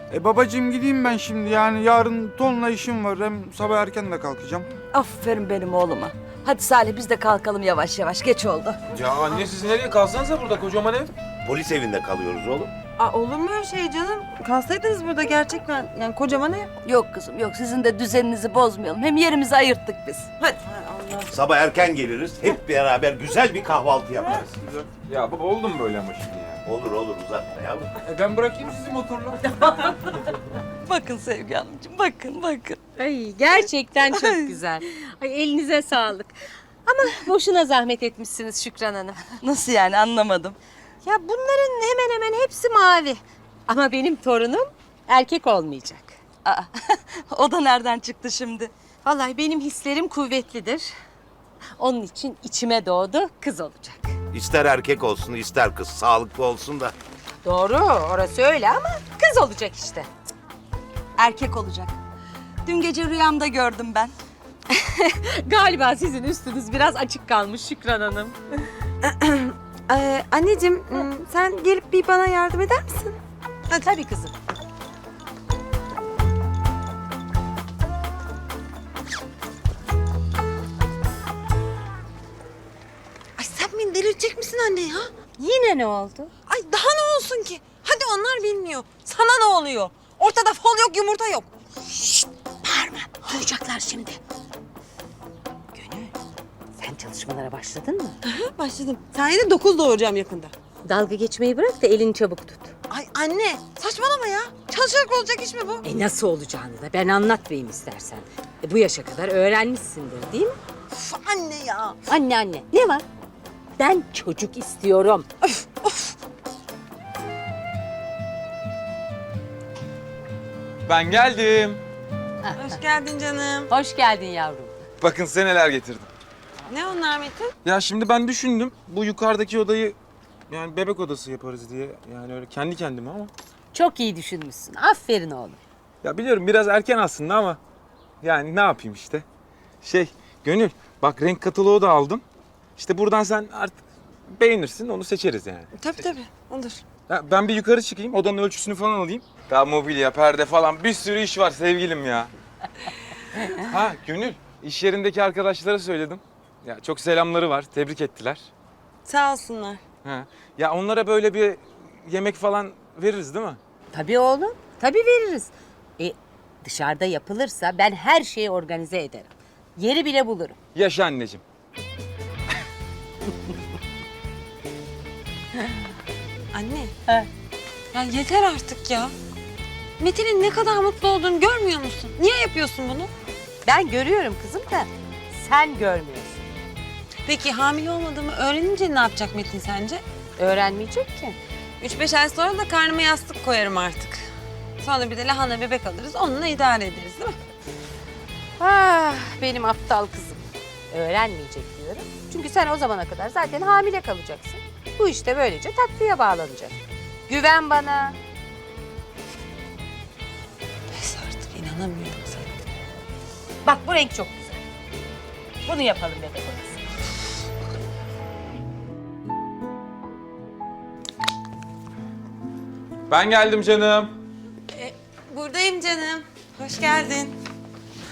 E babacığım gideyim ben şimdi yani yarın tonla işim var hem sabah erken de kalkacağım. Aferin benim oğluma. Hadi Salih biz de kalkalım yavaş yavaş. Geç oldu. Ya anne siz nereye kalsanıza burada kocaman ev. Polis evinde kalıyoruz oğlum. Aa, olur mu öyle şey canım? Kalsaydınız burada gerçekten yani kocaman ev. Yok kızım yok sizin de düzeninizi bozmayalım. Hem yerimizi ayırttık biz. Hadi. Sabah erken geliriz. Hep beraber güzel bir kahvaltı yaparız. Ya baba oldu mu böyle ama şimdi ya? Olur olur uzatma yavrum. E ben bırakayım sizi motorla. Bakın Sevgi Hanımcığım bakın bakın. Ay gerçekten çok güzel. Ay elinize sağlık. Ama boşuna zahmet etmişsiniz Şükran Hanım. Nasıl yani anlamadım. Ya bunların hemen hemen hepsi mavi. Ama benim torunum erkek olmayacak. Aa, o da nereden çıktı şimdi? Vallahi benim hislerim kuvvetlidir. Onun için içime doğdu kız olacak. İster erkek olsun ister kız. Sağlıklı olsun da. Doğru orası öyle ama kız olacak işte. Erkek olacak. Dün gece rüyamda gördüm ben. Galiba sizin üstünüz biraz açık kalmış Şükran Hanım. Ee, anneciğim m, sen gelip bir bana yardım eder misin? Ha, tabii kızım. Ay sen beni delirtecek misin anne ya? Yine ne oldu? Ay daha ne olsun ki? Hadi onlar bilmiyor. Sana ne oluyor? Ortada fol yok yumurta yok. Bağırma. Duyacaklar şimdi. Sen çalışmalara başladın mı? Başladım. Sayede dokuz doğuracağım yakında. Dalga geçmeyi bırak da elini çabuk tut. Ay anne saçmalama ya. Çalışarak olacak iş mi bu? E nasıl olacağını da ben anlatmayayım istersen. E, bu yaşa kadar öğrenmişsindir değil mi? Üf, anne ya. Anne anne ne var? Ben çocuk istiyorum. Ben geldim. Hoş geldin canım. Hoş geldin yavrum. Bakın size neler getirdim. Ne onlar Metin? Ya şimdi ben düşündüm bu yukarıdaki odayı yani bebek odası yaparız diye. Yani öyle kendi kendime ama. Çok iyi düşünmüşsün. Aferin oğlum. Ya biliyorum biraz erken aslında ama yani ne yapayım işte. Şey Gönül bak renk kataloğu da aldım. İşte buradan sen artık beğenirsin onu seçeriz yani. Tabii tabii olur. Ya ben bir yukarı çıkayım odanın ölçüsünü falan alayım. Daha mobilya, perde falan bir sürü iş var sevgilim ya. ha Gönül iş yerindeki arkadaşlara söyledim. Ya çok selamları var tebrik ettiler. Sağ olsunlar. Ha. Ya onlara böyle bir yemek falan veririz değil mi? Tabii oğlum. Tabii veririz. E, dışarıda yapılırsa ben her şeyi organize ederim. Yeri bile bulurum. Yaşa anneciğim. Anne. He. Ya yeter artık ya. Metin'in ne kadar mutlu olduğunu görmüyor musun? Niye yapıyorsun bunu? Ben görüyorum kızım da sen görmüyorsun. Peki hamile olmadığımı öğrenince ne yapacak Metin sence? Öğrenmeyecek ki. Üç beş ay sonra da karnıma yastık koyarım artık. Sonra bir de lahana bebek alırız, onunla idare ederiz değil mi? Ah benim aptal kızım. Öğrenmeyecek diyorum. Çünkü sen o zamana kadar zaten hamile kalacaksın. Bu işte böylece tatlıya bağlanacak. Güven bana. Neyse artık inanamıyorum sana. Bak bu renk çok güzel. Bunu yapalım bebek odası. Ben geldim canım. Buradayım canım. Hoş geldin.